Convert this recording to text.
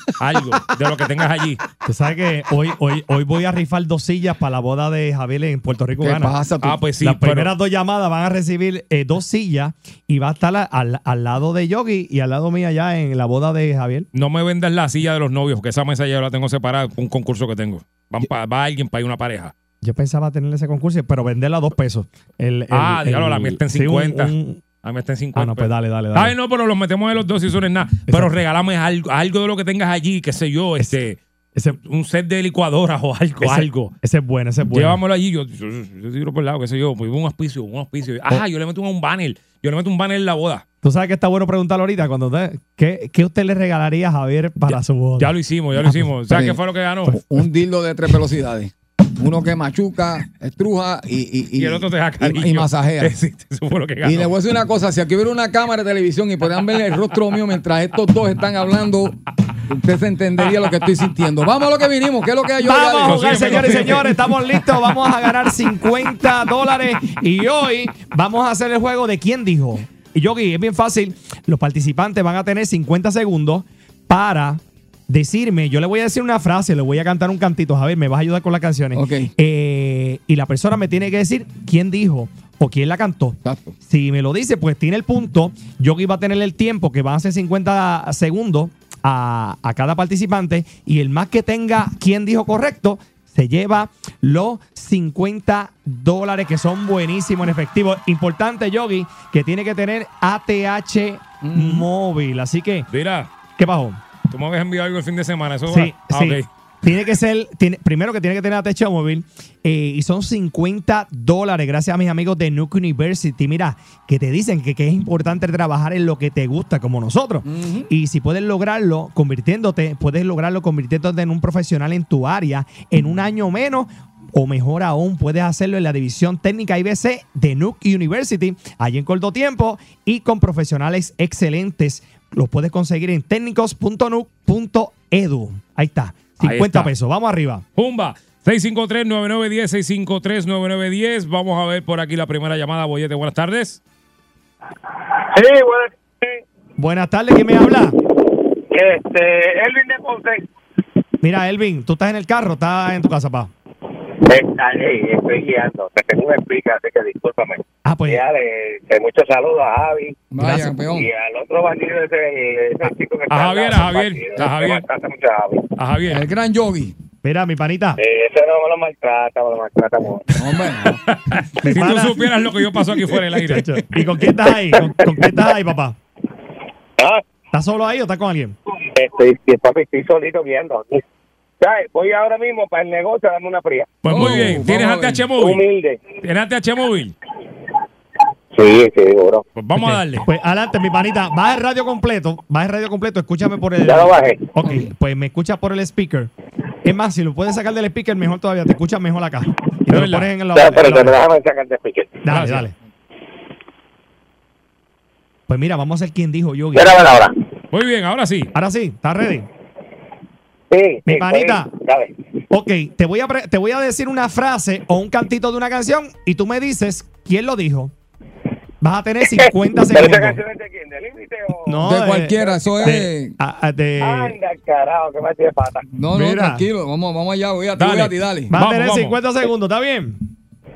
Algo de lo que tengas allí. Tú sabes que hoy, hoy, hoy voy a rifar dos sillas para la boda de Javier en Puerto Rico. ¿Qué Gana. pasa tú? Ah, pues sí. Las pero- primeras dos llamadas van a recibir eh, dos sillas y va a estar al, al lado de Yogi y al lado mío allá en la boda de Javier. no me vendas la silla de los novios, porque esa mesa ya la tengo separada con un concurso que tengo. Van pa- va alguien para ir una pareja. Yo pensaba tener ese concurso, pero venderla a dos pesos. El, el- Ah, el- diablo, la mía está en sí, un- 50. un- A mí está en 50. ah, no, pues dale, dale, Ay, dale. no, pero los metemos de los dos y eso no es nada. Pero regálame algo, algo de lo que tengas allí, qué sé yo, este, Ese, un set de licuadoras o algo, ese- algo. ese es bueno, ese es bueno. Llévamelo allí, yo, yo, yo, yo tiro por el lado, qué sé yo, pues un auspicio, un auspicio. Ah, yo le meto un banner, yo le meto un banner en la boda. Tú sabes que está bueno preguntarlo ahorita. cuando usted- ¿qué, ¿Qué usted le regalaría a Javier para su boda? Ya lo hicimos, ya lo hicimos. ¿Sabes Sí. qué fue lo que ganó? Un dildo de tres velocidades. Uno que machuca, estruja y, y, Y el otro te da cariño. y masajea. Sí, eso fue lo que ganó. Y le voy a decir una cosa, si aquí hubiera una cámara de televisión y podrían ver el rostro mío mientras estos dos están hablando, usted se entendería lo que estoy sintiendo. Vamos a lo que vinimos, ¿qué es lo que hay hoy, Vamos a jugar, señores y señores. Estamos listos. Vamos a ganar 50 dólares. Y hoy vamos a hacer el juego de quién dijo. Y Yogi, es bien fácil. Los participantes van a tener 50 segundos para decirme. Yo le voy a decir una frase, le voy a cantar un cantito. Javier, me vas a ayudar con las canciones. Ok. Eh, y la persona me tiene que decir quién dijo o quién la cantó. Exacto. Si me lo dice, pues tiene el punto. Yogi va a tener el tiempo, que van a ser 50 segundos a, a cada participante. Y el más que tenga quien dijo correcto, se lleva los 50 dólares, que son buenísimos en efectivo. Importante, Yogi, que tiene que tener ATH móvil. Así que, Mira, ¿qué pasó? Tú me habías enviado algo el fin de semana, eso Sí, va? Ah, sí. Tiene que ser, tiene, primero que tiene que tener ATH móvil eh, y son 50 dólares gracias a mis amigos de Nuke University. Mira, que te dicen que, que es importante trabajar en lo que te gusta como nosotros. Y si puedes lograrlo convirtiéndote, puedes lograrlo convirtiéndote en un profesional en tu área en un año menos o mejor aún, puedes hacerlo en la división técnica IBC de Nuke University, allí en corto tiempo y con profesionales excelentes. Los puedes conseguir en técnicos.nuke.edu. Ahí está, Ahí 50 está. pesos. Vamos arriba. Pumba. 653-9910, 653-9910. Vamos a ver por aquí la primera llamada. Boyete, buenas tardes. Sí, bueno, Buenas tardes, ¿quién me habla? este, Elvin de Ponce. Mira, Elvin, tú estás en el carro, estás en tu casa, pa. Está ahí, estoy guiando. Te tengo una explica, así que discúlpame. Ah, pues, Dale, que muchos saludos a Javi Vaya, Gracias. campeón. y al otro bandido ese, ese chico que A está Javier, a Javier, a. Javier. Mucho a Javi. A Javier. El gran yogi. mira, mi panita. Eh, ese no me lo maltrata, me lo maltrata mucho. Hombre, si tú supieras lo que yo paso aquí fuera del aire. ¿Y con quién estás ahí? ¿Con, con quién estás ahí, papá? Ah, ¿Estás solo ahí o estás con alguien? estoy, sí, papi, estoy solito viendo. ¿Sabes? Voy ahora mismo para el negocio a darme una fría. Pues muy Oh, bien. ¿Tienes. ATH móvil? Humilde. ¿Tienes ATH móvil? Sí, sí, seguro. Pues vamos a darle. Pues adelante, mi panita. Baja el radio completo. Baja el radio completo. Escúchame por el. Ya lo bajé. Ok, pues me escucha por el speaker. Es más, si lo puedes sacar del speaker, mejor todavía. Te escuchas mejor acá. Y te lo pones en la. En pero déjame sacar de speaker. Dale, Gracias. dale. Pues mira, vamos a hacer quien dijo Yogi. Espérame ahora. Muy bien, ahora sí. Ahora sí, ¿estás ready? Sí, Mi sí, panita. sí, Dale. Ok, te voy, a te voy a decir una frase o un cantito de una canción y tú me dices quién lo dijo. vas a tener 50 ¿Pero esa segundos. canción es de quién? ¿De límite o...? No, de cualquiera, eso de- es. a- a- de- Anda, carajo, que me tiene pata. No, no, Mira. tranquilo. Vamos, vamos allá. Voy a ti, Dale. voy a ti, dale. vas a tener vamos. 50 segundos, ¿está bien?